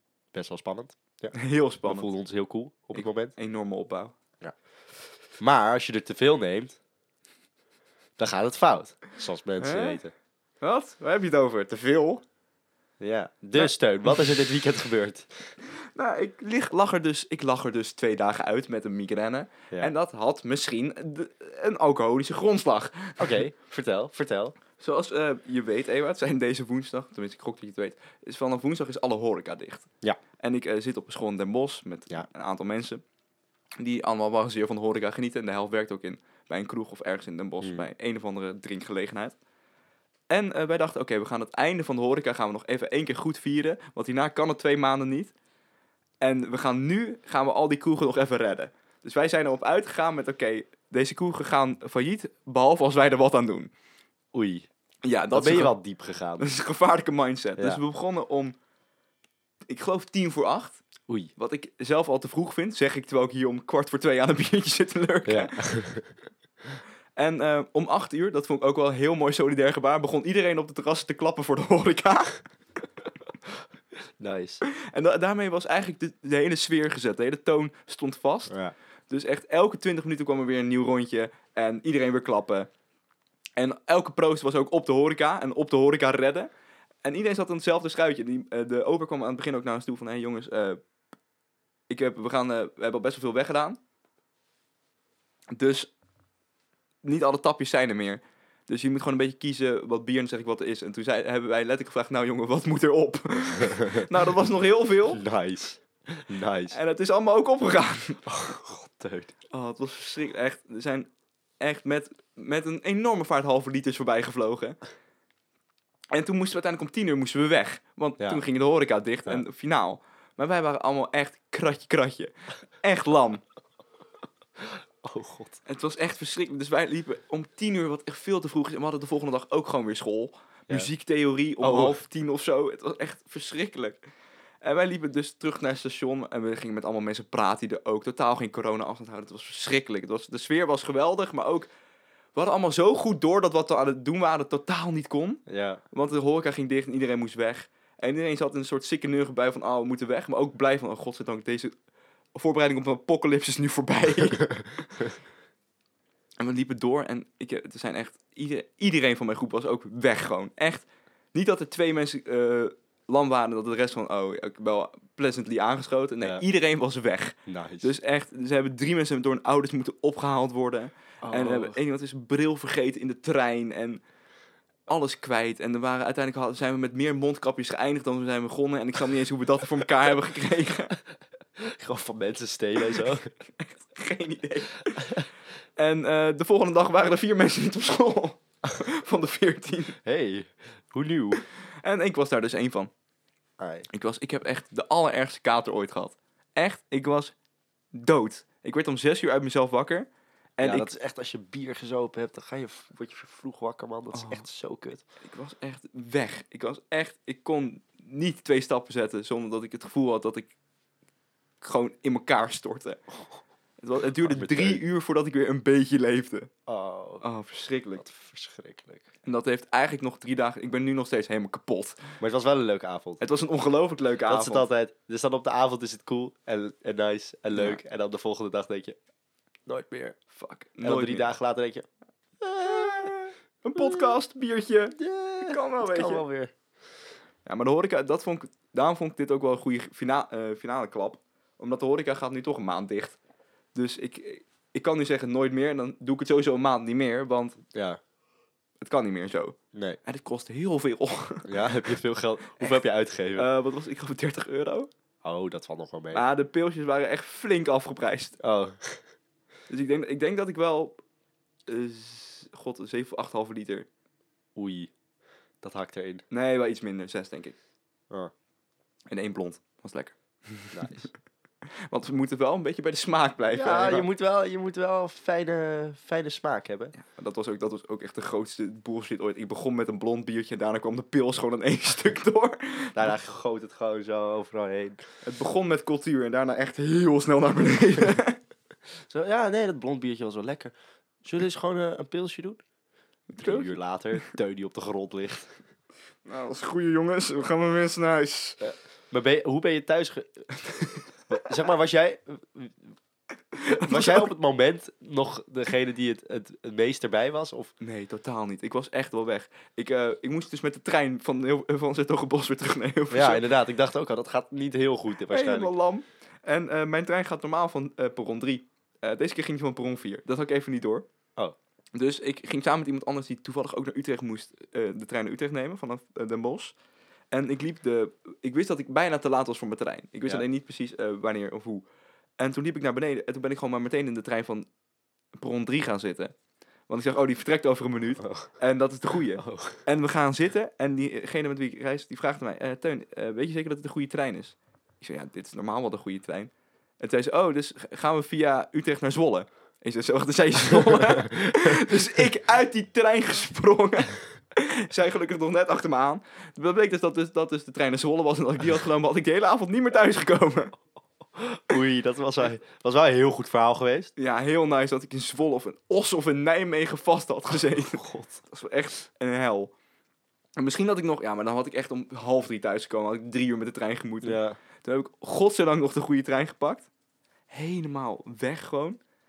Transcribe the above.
best wel spannend. Heel We spannend. voelden ons heel cool op het Ik- moment. Enorme opbouw. Maar als je er te veel neemt, dan gaat het fout. Zoals mensen Hè? weten. Wat? Waar heb je het over? Te veel? Ja. Dus Teun, wat is er dit weekend gebeurd? Nou, ik lig, lag er dus, ik lag er dus twee dagen uit met een migraine. Ja. En dat had misschien de- een alcoholische grondslag. Oké, vertel, vertel. Zoals eh, je weet, Ewout, zijn deze woensdag, tenminste ik gok dat je het weet, is vanaf woensdag is alle horeca dicht. Ja. En ik eh, zit op een school in Den Bosch met Ja. een aantal mensen die allemaal wel zeer van de horeca genieten. En de helft werkt ook in, bij een kroeg of ergens in Den Bosch Hmm. bij een of andere drinkgelegenheid. En eh, wij dachten, oké, we gaan het einde van de horeca gaan we nog even één keer goed vieren, want hierna kan het twee maanden niet. En we gaan nu, gaan we al die kroegen nog even redden. Dus wij zijn erop uitgegaan met, oké, deze koegen gaan failliet, behalve als wij er wat aan doen. Oei, Ja, dan is ben je een wel diep gegaan. Dat is een gevaarlijke mindset. Ja. Dus we begonnen om, ik geloof tien voor acht. Oei. Wat ik zelf al te vroeg vind, zeg ik terwijl ik hier om kwart voor twee aan een biertje zit te lurken. Ja. En eh, om acht uur, dat vond ik ook wel een heel mooi solidair gebaar, begon iedereen op de terrassen te klappen voor de horeca. Nice. En da- daarmee was eigenlijk de, de hele sfeer gezet. De hele toon stond vast. Ja. Dus echt elke 20 minuten kwam er weer een nieuw rondje. En iedereen weer klappen. En elke proost was ook op de horeca. En op de horeca redden. En iedereen zat in hetzelfde schuitje. Die, eh, de ober kwam aan het begin ook naar ons toe van... Hé hey jongens, eh, ik heb, we, gaan, eh, we hebben al best wel veel weggedaan. Dus niet alle tapjes zijn er meer. Dus je moet gewoon een beetje kiezen wat bier en dan zeg ik wat er is. En toen zei, hebben wij letterlijk gevraagd... Nou jongen, wat moet er op? nou, dat was nog heel veel. Nice. Nice. En het is allemaal ook opgegaan. Teut. Oh, het was verschrikkelijk. Echt, er zijn echt met, met een enorme vaart halve liters voorbij gevlogen. En toen moesten we uiteindelijk om tien uur moesten we weg. Want Ja. toen ging de horeca dicht Ja. en finaal. Maar wij waren allemaal echt kratje kratje. Echt lam. Oh god. Het was echt verschrikkelijk. Dus wij liepen om tien uur, wat echt veel te vroeg is. En we hadden de volgende dag ook gewoon weer school. Ja. Muziektheorie om Oh. half tien of zo. Het was echt verschrikkelijk. En wij liepen dus terug naar het station. En we gingen met allemaal mensen praten die er ook totaal geen corona afstand houden. Het was verschrikkelijk. Het was, de sfeer was geweldig, maar ook... We hadden allemaal zo goed door dat wat we aan het doen waren totaal niet kon. Ja. Want de horeca ging dicht en iedereen moest weg. En iedereen zat in een soort sikke neurige bui van... Oh, we moeten weg. Maar ook blij van... Oh, godzijdank, deze voorbereiding op een apocalypse is nu voorbij. En we liepen door en ik, eh, er zijn echt, ieder- iedereen van mijn groep was ook weg gewoon. Echt, niet dat er twee mensen eh, lam waren en dat de rest van, oh, ik ben wel pleasantly aangeschoten. Nee, Ja. iedereen was weg. Nice. Dus echt, ze hebben drie mensen door hun ouders moeten opgehaald worden. Oh. En er hebben, één iemand is een bril vergeten in de trein en alles kwijt. En er waren, uiteindelijk hadden- zijn we met meer mondkapjes geëindigd dan we zijn begonnen. En ik snap niet eens hoe we dat voor elkaar hebben gekregen. Gewoon van mensen stelen en zo. Geen idee. En eh, de volgende dag waren er vier mensen niet op school. Van de veertien. hey, hoe nieuw? En ik was daar dus één van. Ik, was, ik heb echt de allerergste kater ooit gehad. Echt, ik was dood. Ik werd om zes uur uit mezelf wakker. En ja, ik, dat is echt als je bier gezopen hebt, dan ga je, word je vroeg wakker, man. Dat is Oh. echt zo kut. ik was echt weg. Ik was echt... Ik kon niet twee stappen zetten zonder dat ik het gevoel had dat ik gewoon in elkaar stortte. Het, was, het duurde Arme drie teun. uur voordat ik weer een beetje leefde. Oh, Oh, verschrikkelijk. wat verschrikkelijk. En dat heeft eigenlijk nog drie dagen... Ik ben nu nog steeds helemaal kapot. Maar het was wel een leuke avond. Het was een ongelooflijk leuke Dat is avond. het altijd. Dus dan op de avond is het cool en, en nice en leuk. En dan de volgende dag denk je, nooit meer. En Fuck. dan Nooit drie meer. dagen later denk je, Een podcast, biertje. yeah, Kan wel, het weet kan je. wel weer. Ja, maar de horeca, dat vond ik, daarom vond ik dit ook wel een goede fina, eh, finale klap. Omdat de horeca gaat nu toch een maand dicht. Dus ik, ik kan nu zeggen nooit meer. En dan doe ik het sowieso een maand niet meer. Want Ja, het kan niet meer zo. nee. En het kost heel veel. Ja, heb je veel geld? Hoeveel heb je uitgegeven? Eh, wat was het? ik geloof 30 euro. oh, dat valt nog wel mee. Maar de pilsjes waren echt flink afgeprijsd. oh, Dus ik denk, ik denk dat ik wel... eh, z- God, 7 of 8 halve liter. oei. Dat hakt erin. Nee, wel iets minder. 6 denk ik. Oh. En één blond. Was lekker. Nice. Want we moeten wel een beetje bij de smaak blijven. Ja, En dan- je moet wel, je moet wel fijne, fijne smaak hebben. Dat was, ook, dat was ook echt de grootste bullshit ooit. Ik begon met een blond biertje en daarna kwam de pils gewoon in één stuk door. Daarna goot het gewoon zo overal heen. Het begon met cultuur en daarna echt heel snel naar beneden. Zo, ja, nee, dat blond biertje was wel lekker. Zullen we eens gewoon eh, een pilsje doen? Drie Pilsje? uur later, Teun die op de grond ligt. Nou, dat is goeie jongens. We gaan maar mensen naar huis. Maar ben je- hoe ben je thuis... ge- zeg maar, was jij... Was jij op het moment nog degene die het, het, het meest erbij was? Of Nee, totaal niet. Ik was echt wel weg. Ik, eh, ik moest dus met de trein van, heel, van Zetogenbos weer terug naar Hilversum. Ja, inderdaad. Ik dacht ook al, dat gaat niet heel goed waarschijnlijk. Helemaal lam. En eh, mijn trein gaat normaal van eh perron 3. Eh, deze keer ging die van perron 4. Dat had ik even niet door. Oh. Dus ik ging samen met iemand anders die toevallig ook naar Utrecht moest, eh, de trein naar Utrecht nemen vanaf eh, Den Bosch. En ik liep de. Ik wist dat ik bijna te laat was voor mijn trein. Ik wist Ja. alleen niet precies eh, wanneer of hoe. En toen liep ik naar beneden en toen ben ik gewoon maar meteen in de trein van perron 3 gaan zitten. Want ik zag, oh, die vertrekt over een minuut. Oh. En dat is de goeie. Oh. En we gaan zitten. En diegene met wie ik reis, die vraagt aan mij... eh Teun, eh, weet je zeker dat het de goede trein is? Ik zei, ja, dit is normaal wel de goede trein. En toen zei ze, oh, dus g- gaan we via Utrecht naar Zwolle. En ze zei, zo, dan zei je Zwolle. dus ik uit die trein gesprongen. Zij gelukkig nog net achter me aan. Dat bleek dus dat, dus dat dus de trein naar Zwolle was. En dat ik die had genomen, had ik de hele avond niet meer thuis gekomen. Oei, dat was wel, was wel een heel goed verhaal geweest. Ja, heel nice dat ik in Zwolle of een Os of in Nijmegen vast had gezeten. God. Dat was wel echt een hel. En misschien dat ik nog... Ja, maar dan had ik echt om half drie thuis gekomen. Had ik drie uur met de trein gemoeten. Ja. Toen heb ik godzijdank nog de goede trein gepakt. Helemaal weg gewoon.